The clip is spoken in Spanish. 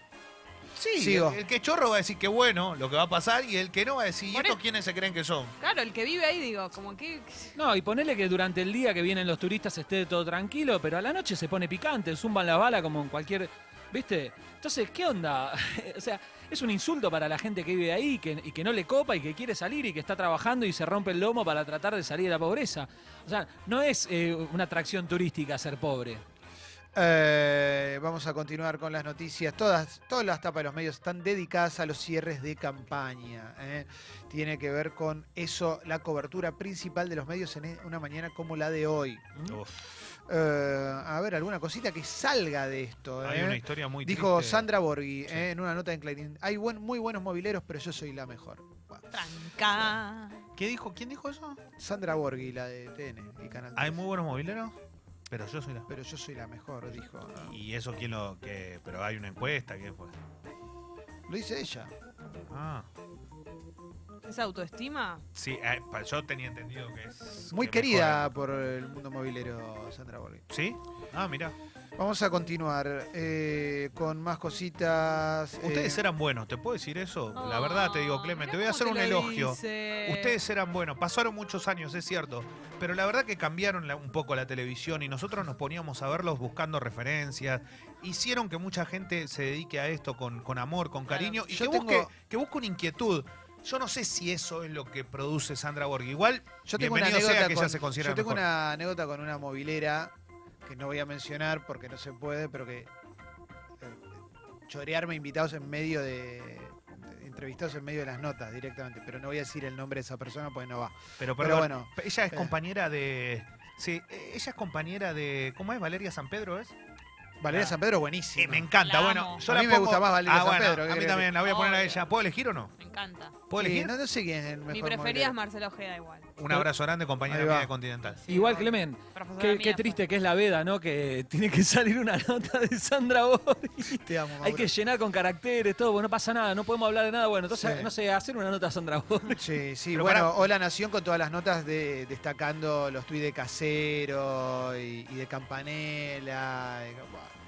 Sí, Sigo. El, el que chorro va a decir que bueno lo que va a pasar y el que no va a decir, ¿y Por estos eso- quiénes se creen que son? Claro, el que vive ahí, digo, como que... No, y ponele que durante el día que vienen los turistas esté todo tranquilo, pero a la noche se pone picante, zumban la bala como en cualquier. ¿Viste? Entonces, ¿qué onda? o sea, es un insulto para la gente que vive ahí que, y que no le copa y que quiere salir y que está trabajando y se rompe el lomo para tratar de salir de la pobreza. O sea, no es eh, una atracción turística ser pobre. Eh, vamos a continuar con las noticias. Todas, todas las tapas de los medios están dedicadas a los cierres de campaña. ¿eh? Tiene que ver con eso, la cobertura principal de los medios en e- una mañana como la de hoy. ¿Mm? Eh, a ver, alguna cosita que salga de esto. ¿eh? historia muy Dijo Sandra Borghi ¿eh? en una nota en Clarín. Hay buen- muy buenos mobileros, pero yo soy la mejor. Bueno, Tranca. ¿Qué dijo? ¿Quién dijo eso? Sandra Borghi, la de TN y Canal 13. Hay muy buenos mobileros, pero yo soy la. Pero yo soy la mejor, dijo. ¿no? Y eso quién lo que. Pero hay una encuesta, ¿quién fue? Lo dice ella. Ah. ¿Es autoestima? Sí, eh, pa- yo tenía entendido que es. Muy que querida por el mundo mobilero, Sandra Borghi. mejora. ¿Sí? Ah, mira. Vamos a continuar eh, con más cositas. eh, Ustedes eran buenos, ¿te puedo decir eso? Ah, La verdad te digo, Clemente, te voy a hacer un elogio. Ustedes eran buenos, pasaron muchos años, es cierto, pero la verdad que cambiaron la- un poco la televisión y nosotros nos poníamos a verlos buscando referencias, hicieron que mucha gente se dedique a esto con, con amor, con Claro. cariño y Yo que, tengo- busque, que busque una inquietud. Yo no sé si eso es lo que produce Sandra Borg. Igual, Yo tengo una bienvenido anécdota sea que con- ella se considere yo tengo mejor. una anécdota con una mobilera que no voy a mencionar porque no se puede, pero que eh, chorearme invitados en medio de, de- entrevistados en medio de las notas directamente, pero no voy a decir el nombre de esa persona porque no va. Pero Pero, perdón, bueno, Ella es Eh. compañera de. Sí, eh, ella es compañera de. ¿Cómo es? Valeria San Pedro, ¿es? Valeria Ah. San Pedro Sí, buenísima. me encanta. La bueno, amo. yo A la mí me pongo- gusta más Valeria Ah, San bueno, Pedro, ¿qué A mí querés también, la voy a poner a Obvio. ella. ¿Puedo elegir o no? Me encanta. ¿Puedo Sí, elegir? no, no sé quién es el mejor Mi preferida mobilero. es Marcelo Ojeda igual. Un abrazo grande, compañera Ahí va. mía de Continental. Sí, Igual, obvio. Clemen, Profesora qué, mía qué fue. triste que es la veda, ¿no? Que tiene que salir una nota de Sandra Borghi. Te amo, Hay que Mauro. llenar con caracteres, todo, bueno, no pasa nada, no podemos hablar de nada. Bueno, entonces, Sí. no sé, hacer una nota a Sandra Borghi. Sí, sí, Pero bueno, pará. Hola Nación con todas las notas de- destacando los tuits de Casero y, y de Campanella. y- bueno.